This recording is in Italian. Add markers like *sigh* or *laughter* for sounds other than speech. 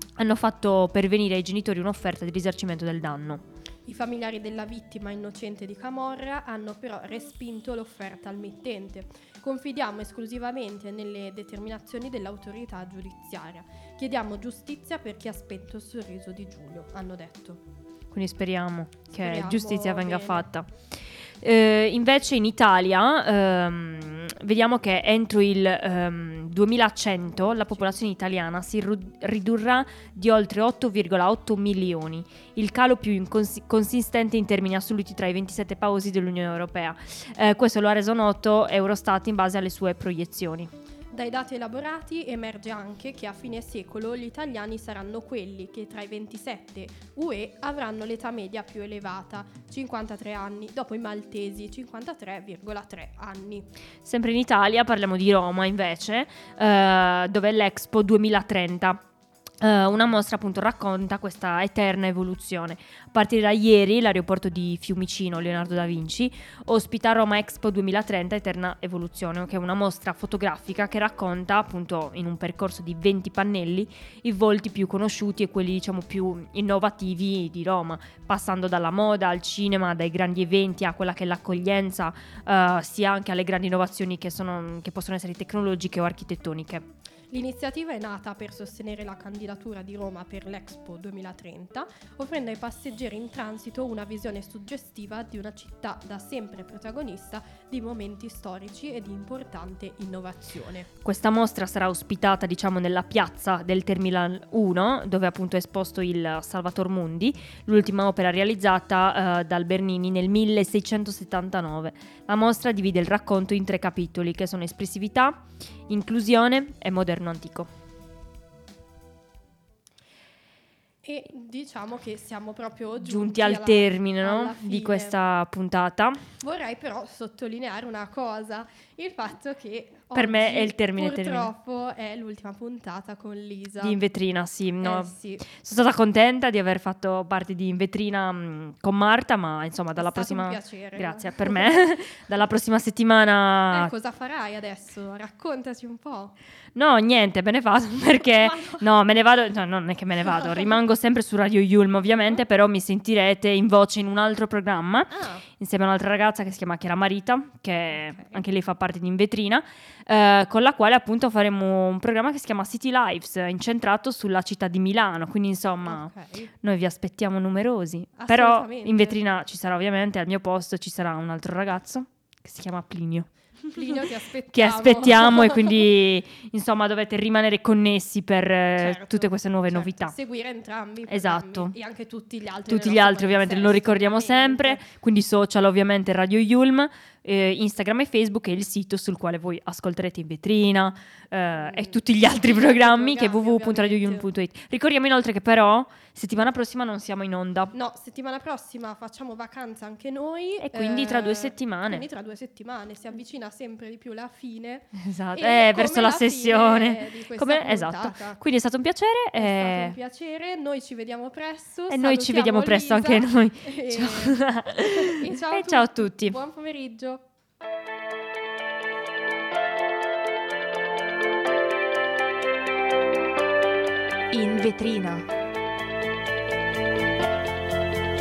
Hanno fatto pervenire ai genitori un'offerta di risarcimento del danno. I familiari della vittima innocente di Camorra hanno però respinto l'offerta al mittente. Confidiamo esclusivamente nelle determinazioni dell'autorità giudiziaria. Chiediamo giustizia per chi ha spento il sorriso di Giulio, hanno detto. Quindi speriamo che Speriamo giustizia venga bene. fatta. Eh, invece in Italia ehm, vediamo che entro il ehm, 2100 la popolazione italiana si ru- ridurrà di oltre 8,8 milioni, il calo più incons- consistente in termini assoluti tra i 27 paesi dell'Unione Europea. Eh, questo lo ha reso noto Eurostat in base alle sue proiezioni. Dai dati elaborati emerge anche che a fine secolo gli italiani saranno quelli che tra i 27 UE avranno l'età media più elevata, 53 anni, dopo i maltesi 53,3 anni. Sempre in Italia parliamo di Roma invece, eh, dove è l'Expo 2030. Eh, una mostra appunto racconta questa eterna evoluzione. A partire da ieri l'aeroporto di Fiumicino, Leonardo da Vinci, ospita Roma Expo 2030 Eterna Evoluzione, che è una mostra fotografica che racconta appunto in un percorso di 20 pannelli i volti più conosciuti e quelli diciamo più innovativi di Roma, passando dalla moda al cinema, dai grandi eventi a quella che è l'accoglienza, eh, sia anche alle grandi innovazioni che, sono, che possono essere tecnologiche o architettoniche. L'iniziativa è nata per sostenere la candidatura di Roma per l'Expo 2030, offrendo ai passeggeri in transito una visione suggestiva di una città da sempre protagonista di momenti storici e di importante innovazione. Questa mostra sarà ospitata, diciamo, nella piazza del Terminal 1, dove appunto è esposto il Salvator Mundi, l'ultima opera realizzata eh, dal Bernini nel 1679. La mostra divide il racconto in tre capitoli, che sono espressività, inclusione e moderno antico. E diciamo che siamo proprio giunti, Giunti al alla- termine no? di questa puntata. Vorrei però sottolineare una cosa, il fatto che Per me è il termine Purtroppo è l'ultima puntata con Lisa. Di In vetrina, sì. no. Eh sì. Sono stata contenta di aver fatto parte di In vetrina mh, con Marta, ma insomma dalla prossima... piacere. Grazie per me. *laughs* dalla prossima settimana... Eh, cosa farai adesso? Raccontaci un po'. No, niente, me ne vado *laughs* perché... Ma No, me ne vado... No, non è che me ne *laughs* vado. Rimango sempre su Radio Yulm, ovviamente, però mi sentirete in voce in un altro programma Ah, insieme a un'altra ragazza che si chiama Chiara Marita, che Ok. anche lei fa parte di In Vetrina, eh, con la quale appunto faremo un programma che si chiama City Lives, incentrato sulla città di Milano. Quindi insomma, ok. noi vi aspettiamo numerosi. Però in vetrina ci sarà ovviamente, al mio posto ci sarà un altro ragazzo che si chiama Plinio. Plinio, ti aspettiamo. Che aspettiamo e quindi *laughs* insomma dovete rimanere connessi per eh, Certo, tutte queste nuove certo. novità. Seguire entrambi Esatto. E anche tutti gli altri. Tutti gli altri ovviamente lo ricordiamo sempre, quindi social ovviamente Radio Yulm, eh, Instagram e Facebook e il sito sul quale voi ascolterete in vetrina eh, e tutti gli altri programmi che è programmi, www.radioyulm.it. Ricordiamo inoltre che però settimana prossima non siamo in onda. No, settimana prossima facciamo vacanza anche noi. E quindi tra due eh, settimane. Quindi tra due settimane si avvicina sempre di più la fine. Esatto, eh, verso la, fine sessione. Come- esatto. Quindi è stato un piacere. È stato eh, un piacere, noi ci vediamo presto. E noi ci vediamo presto Lisa. anche noi. *laughs* E- Ciao. *laughs* e ciao, E ciao a tutti. Buon pomeriggio. In vetrina.